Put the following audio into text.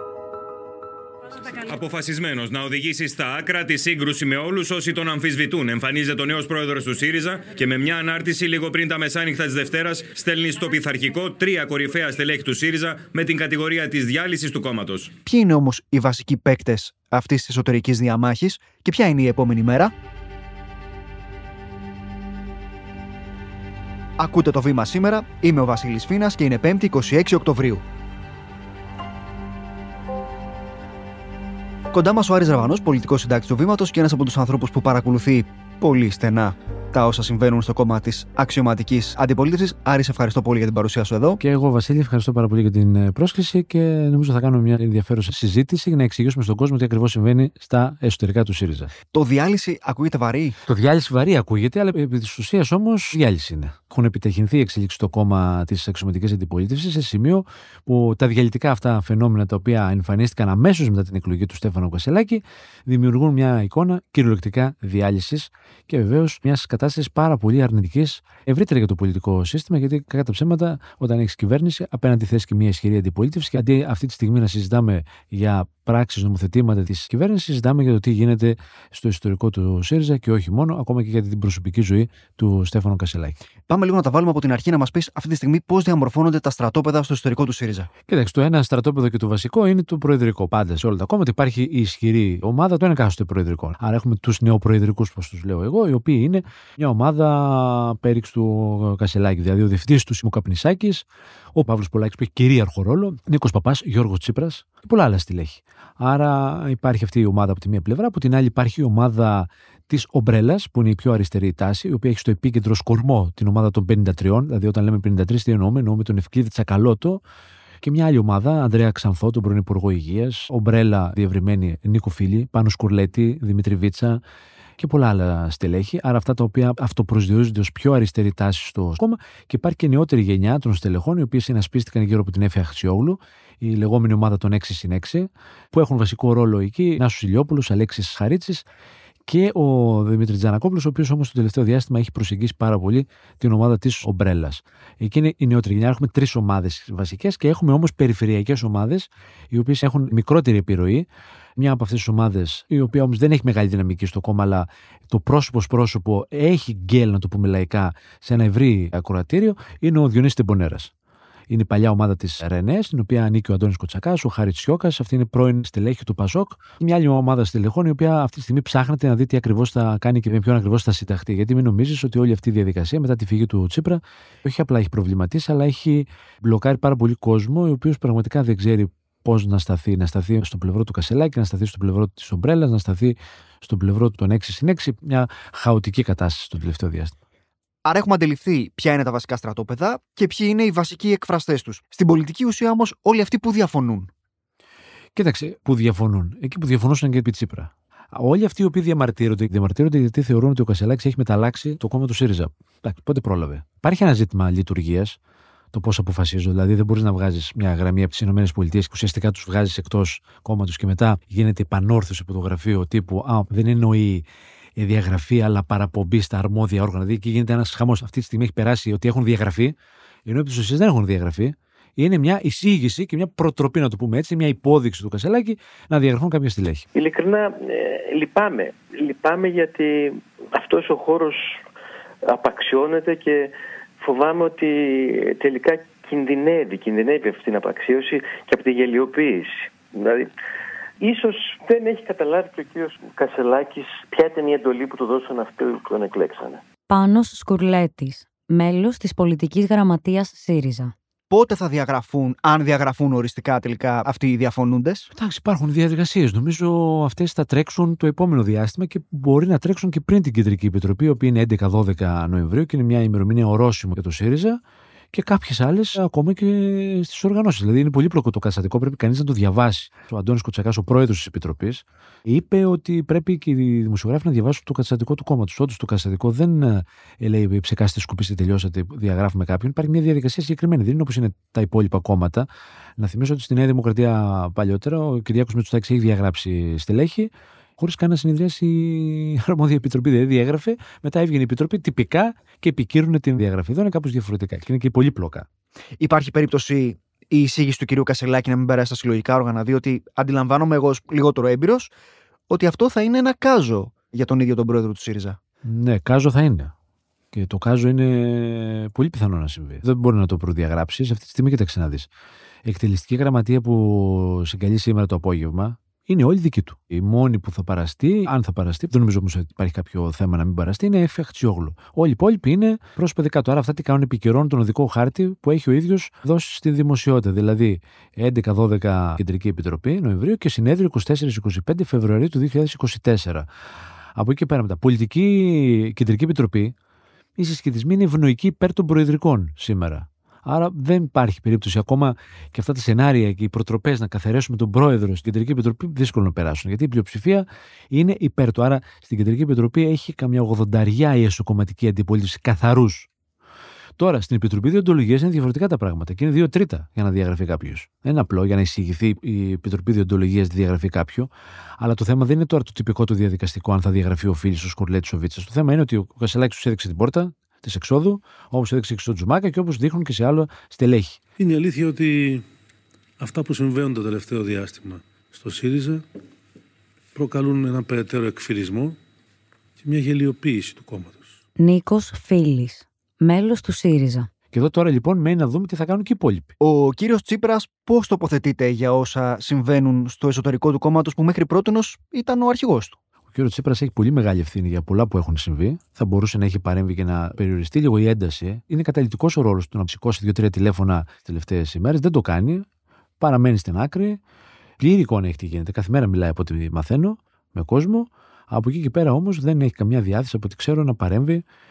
Αποφασισμένος να οδηγήσει στα άκρα τη σύγκρουση με όλους όσοι τον αμφισβητούν. Εμφανίζεται ο νέος πρόεδρος του ΣΥΡΙΖΑ και με μια ανάρτηση λίγο πριν τα μεσάνυχτα της Δευτέρας στέλνει στο πειθαρχικό τρία κορυφαία στελέχη του ΣΥΡΙΖΑ με την κατηγορία της διάλυσης του κόμματος. Ποιοι είναι όμως οι βασικοί παίκτες αυτής της εσωτερικής διαμάχης και ποια είναι η επόμενη μέρα; Ακούτε το βήμα σήμερα. Είμαι ο Βασίλης Φίνας και είναι 5η 26 Οκτωβρίου. Κοντά μας ο Άρης Ραβανός, πολιτικός συντάκτης του Βήματος και ένας από τους ανθρώπους που παρακολουθεί πολύ στενά τα όσα συμβαίνουν στο κόμμα της αξιωματικής αντιπολίτευσης. Άρης, ευχαριστώ πολύ για την παρουσία σου εδώ. Και εγώ, Βασίλη, ευχαριστώ πάρα πολύ για την ε, πρόσκληση και νομίζω θα κάνουμε μια ενδιαφέρουσα συζήτηση για να εξηγήσουμε στον κόσμο τι ακριβώς συμβαίνει στα εσωτερικά του ΣΥΡΙΖΑ. Το διάλυση ακούγεται βαρύ; Το διάλυση βαρύ ακούγεται, αλλά επί της ουσίας όμως διάλυση είναι. Έχουν επιταχυνθεί οι εξελίξεις στο κόμμα της αξιωματικής αντιπολίτευσης σε σημείο που τα διαλυτικά αυτά φαινόμενα τα οποία εμφανίστηκαν αμέσως μετά την εκλογή του Στέφανο Κασελάκη δημιουργούν μια εικόνα κυριολεκτικά διάλυσης και βεβαίως μιας κατάσταση πάρα πολύ αρνητική ευρύτερα για το πολιτικό σύστημα, γιατί κατά ψέματα, όταν έχεις κυβέρνηση, απέναντι θες και μια ισχυρή αντιπολίτευση και αντί αυτή τη στιγμή να συζητάμε για πράξεις, νομοθετήματα της κυβέρνησης, συζητάμε για το τι γίνεται στο ιστορικό του ΣΥΡΙΖΑ και όχι μόνο, ακόμα και για την προσωπική ζωή του Στέφανο Κασελάκη. Πάμε λίγο να τα βάλουμε από την αρχή να μας πεις αυτή τη στιγμή πώς διαμορφώνονται τα στρατόπεδα στο ιστορικό του ΣΥΡΙΖΑ. Κοίταξε, το ένα στρατόπεδο και το βασικό είναι το προεδρικό. Πάντα σε όλα τα κόμματα υπάρχει η ισχυρή ομάδα των εκάστοτε προεδρικών. Άρα έχουμε τους νεοπροεδρικούς, όπως τους λέω εγώ, οι οποίοι είναι μια ομάδα πέριξ του Κασελάκη. Δηλαδή ο διευθυντή του Σιμοκαπνισάκη, ο Παύλος Πολάκης που έχει κυρίαρχο ρόλο, Νίκος Παπάς, Γιώργος Τσίπρας και πολλά άλλα στελέχη. Άρα υπάρχει αυτή η ομάδα από τη μία πλευρά, από την άλλη υπάρχει η ομάδα της Ομπρέλας, που είναι η πιο αριστερή τάση, η οποία έχει στο επίκεντρο σκορμό την ομάδα των 53. Δηλαδή, όταν λέμε 53, τι εννοούμε, εννοούμε τον Ευκλήδη Τσακαλώτο, και μια άλλη ομάδα, Ανδρέα Ξανθό, τον πρώην Υπουργό Υγείας, Ομπρέλα διευρυμένη Νίκο Φίλη, Πάνος Σκουρλέτη, Δημήτρη Βίτσα και πολλά άλλα στελέχη. Άρα αυτά τα οποία αυτοπροσδιορίζονται ως πιο αριστερή τάση στο κόμμα. Και υπάρχει και νεότερη γενιά των στελεχών, οι οποίες συνασπίστηκαν γύρω από την Έφη Αχτσιόγλου, η λεγόμενη ομάδα των 6 συν 6, που έχουν βασικό ρόλο εκεί Νάσου Ηλιόπουλος, Αλέξης Χαρίτσης και ο Δημήτρης Τζανακόπουλος, ο οποίος όμως το τελευταίο διάστημα έχει προσεγγίσει πάρα πολύ την ομάδα της Ομπρέλας. Εκεί είναι η νεότερη γενιά. Έχουμε τρεις ομάδες βασικές και έχουμε όμως περιφερειακές ομάδες, οι οποίες έχουν μικρότερη επιρροή. Μια από αυτές τις ομάδες, η οποία όμως δεν έχει μεγάλη δυναμική στο κόμμα, αλλά το πρόσωπος πρόσωπο έχει γκέλ, να το πούμε λαϊκά, σε ένα ευρύ ακροατήριο, είναι ο Διονύσης Τεμπονέρας. Είναι η παλιά ομάδα της Ρενέ, στην οποία ανήκει ο Αντώνης Κοτσακάς, ο Χάρης Τσιόκα. Αυτή είναι πρώην στελέχη του Πασόκ. Μια άλλη ομάδα στελεχών, η οποία αυτή τη στιγμή ψάχνεται να δει τι ακριβώς θα κάνει και με ποιον ακριβώς θα συνταχθεί. Γιατί μην νομίζεις ότι όλη αυτή η διαδικασία μετά τη φυγή του Τσίπρα όχι απλά έχει προβληματίσει, αλλά έχει μπλοκάρει πάρα πολύ κόσμο, ο οποίος πραγματικά δεν ξέρει πώς να σταθεί. Να σταθεί στο πλευρό του Κασελάκη, να σταθεί στο πλευρό της Ομπρέλας, να σταθεί στο πλευρό των 6 συν 6. Μια χαοτική κατάσταση το τελευταίο διάστημα. Άρα έχουμε αντιληφθεί ποια είναι τα βασικά στρατόπεδα και ποιοι είναι οι βασικοί εκφραστές τους. Στην πολιτική ουσία όμως, όλοι αυτοί που διαφωνούν. Κοίταξε, που διαφωνούν. Εκεί που διαφωνούσαν και επί Τσίπρα. Όλοι αυτοί οι οποίοι διαμαρτύρονται, διαμαρτύρονται γιατί θεωρούν ότι ο Κασελάκης έχει μεταλλάξει το κόμμα του ΣΥΡΙΖΑ. Εντάξει, πότε πρόλαβε. Υπάρχει ένα ζήτημα λειτουργίας, το πώς αποφασίζω. Δηλαδή, δεν μπορείς να βγάζεις μια γραμμή από τις ΗΠΑ και ουσιαστικά τους βγάζεις εκτός κόμματος και μετά γίνεται επανόρθωση από το γραφείο τύπου Α, δεν εννοεί διαγραφή αλλά παραπομπή στα αρμόδια όργανα. Δηλαδή, εκεί γίνεται ένας χαμός. Αυτή τη στιγμή έχει περάσει ότι έχουν διαγραφεί, ενώ επί τη δεν έχουν διαγραφεί. Είναι μια εισήγηση και μια προτροπή, να το πούμε έτσι, μια υπόδειξη του Κασελάκη να διαγραφούν κάποια στελέχη. Ειλικρινά, ε, λυπάμαι. Λυπάμαι γιατί αυτός ο χώρος απαξιώνεται και φοβάμαι ότι τελικά κινδυνεύει, κινδυνεύει αυτή την απαξίωση και από τη γελιοποίηση. Δηλαδή, ίσως δεν έχει καταλάβει και ο κύριος Κασελάκης ποια ήταν η εντολή που του δώσαν αυτοί που τον εκλέξανε. Πάνος Σκουρλέτης, μέλος της πολιτικής γραμματείας ΣΥΡΙΖΑ. Πότε θα διαγραφούν, αν διαγραφούν οριστικά τελικά αυτοί οι διαφωνούντες; Εντάξει, υπάρχουν διαδικασίες. Νομίζω αυτές θα τρέξουν το επόμενο διάστημα και μπορεί να τρέξουν και πριν την Κεντρική Επιτροπή, η οποία είναι 11-12 Νοεμβρίου και είναι μια ημερομηνία ορόσημο για το ΣΥΡΙΖΑ και κάποιες άλλες ακόμα και στις οργανώσεις. Δηλαδή είναι πολύ το καταστατικό, πρέπει κανείς να το διαβάσει. Ο Αντώνης Κοτσακάς, ο πρόεδρος της Επιτροπής, είπε ότι πρέπει και οι δημοσιογράφοι να διαβάσουν το καταστατικό του κόμματος. Όντως το καταστατικό δεν ε, λέει ψεκάστε, σκουπίστε, τελειώσατε, διαγράφουμε κάποιον. Υπάρχει μια διαδικασία συγκεκριμένη. Δεν είναι όπως είναι τα υπόλοιπα κόμματα. Να θυμίσω ότι στη Νέα Δημοκρατία παλιότερα ο Κυριάκος Μητσοτάκης έχει διαγράψει στελέχη χωρίς καν να συνεδριάσει η αρμόδια επιτροπή. Δηλαδή διέγραφε, μετά έβγαινε η επιτροπή τυπικά και επικύρωνε την διαγραφή. Εδώ είναι κάπως διαφορετικά και είναι και πολύ πλοκά. Υπάρχει περίπτωση η εισήγηση του κυρίου Κασελάκη να μην περάσει στα συλλογικά όργανα, διότι αντιλαμβάνομαι εγώ ως λιγότερο έμπειρος ότι αυτό θα είναι ένα κάζο για τον ίδιο τον πρόεδρο του ΣΥΡΙΖΑ. Ναι, κάζο θα είναι. Και το κάζο είναι πολύ πιθανό να συμβεί. Δεν μπορεί να το προδιαγράψεις. Αυτή τη στιγμή, κοίταξε να δεις. Εκτελεστική γραμματεία που συγκαλεί σήμερα το απόγευμα είναι όλη δική του. Η μόνη που θα παραστεί, αν θα παραστεί, δεν νομίζω όμως ότι υπάρχει κάποιο θέμα να μην παραστεί, είναι Εφη Αχτσιόγλου. Όλοι οι υπόλοιποι είναι πρόσωπα δικά του. Άρα αυτά τι κάνουν, επικαιρώνουν τον οδικό χάρτη που έχει ο ίδιος δώσει στη δημοσιότητα. Δηλαδή 11-12 Κεντρική Επιτροπή Νοεμβρίου και συνέδριο 24-25 Φεβρουαρίου του 2024. Από εκεί και πέρα μετά. Πολιτική Κεντρική Επιτροπή, οι συσχετισμοί είναι ευνοϊκοί υπέρ των προεδρικών σήμερα. Άρα δεν υπάρχει περίπτωση ακόμα και αυτά τα σενάρια και οι προτροπές να καθαρέσουμε τον πρόεδρο στην Κεντρική Επιτροπή δύσκολο να περάσουν. Γιατί η πλειοψηφία είναι υπέρ του. Άρα στην Κεντρική Επιτροπή έχει καμιά ογδονταριά η εσωκομματική αντιπολίτευση καθαρούς. Τώρα στην Επιτροπή Διοντολογίας είναι διαφορετικά τα πράγματα και είναι δύο τρίτα για να διαγραφεί κάποιος. Δεν είναι απλό για να εισηγηθεί η Επιτροπή Διοντολογίας να διαγραφεί κάποιο. Αλλά το θέμα δεν είναι τώρα το τυπικό του διαδικαστικό, αν θα διαγραφεί ο Φίλης, ο Σκορλέτη, ο Βίτσας. Το θέμα είναι ότι ο Κασελάκης τους έδειξε την πόρτα, της εξόδου, όπως έδειξε και στο Τζουμάκα και όπως δείχνουν και σε άλλο στελέχη. Είναι η αλήθεια ότι αυτά που συμβαίνουν το τελευταίο διάστημα στο ΣΥΡΙΖΑ προκαλούν έναν περαιτέρω εκφυλισμό και μια γελιοποίηση του κόμματος. Νίκος Φίλης, μέλος του ΣΥΡΙΖΑ. Και εδώ τώρα λοιπόν μένει να δούμε τι θα κάνουν και οι υπόλοιποι. Ο κύριος Τσίπρας πώς τοποθετείται για όσα συμβαίνουν στο εσωτερικό του κόμματος που μέχρι πρώτη ήταν ο αρχηγός του; Ο κ. Τσίπρας έχει πολύ μεγάλη ευθύνη για πολλά που έχουν συμβεί. Θα μπορούσε να έχει παρέμβει και να περιοριστεί λίγο η ένταση. Είναι καταλητικός ο ρόλος του να σηκώσει δύο-τρία τηλέφωνα τις τελευταίες ημέρες. Δεν το κάνει. Παραμένει στην άκρη. Πλήρη εικόνα έχει τι γίνεται. Κάθε μέρα μιλάει από ό,τι μαθαίνω με κόσμο. Από εκεί και πέρα όμως δεν έχει καμιά διάθεση από ό,τι ξέρω να παρέμβει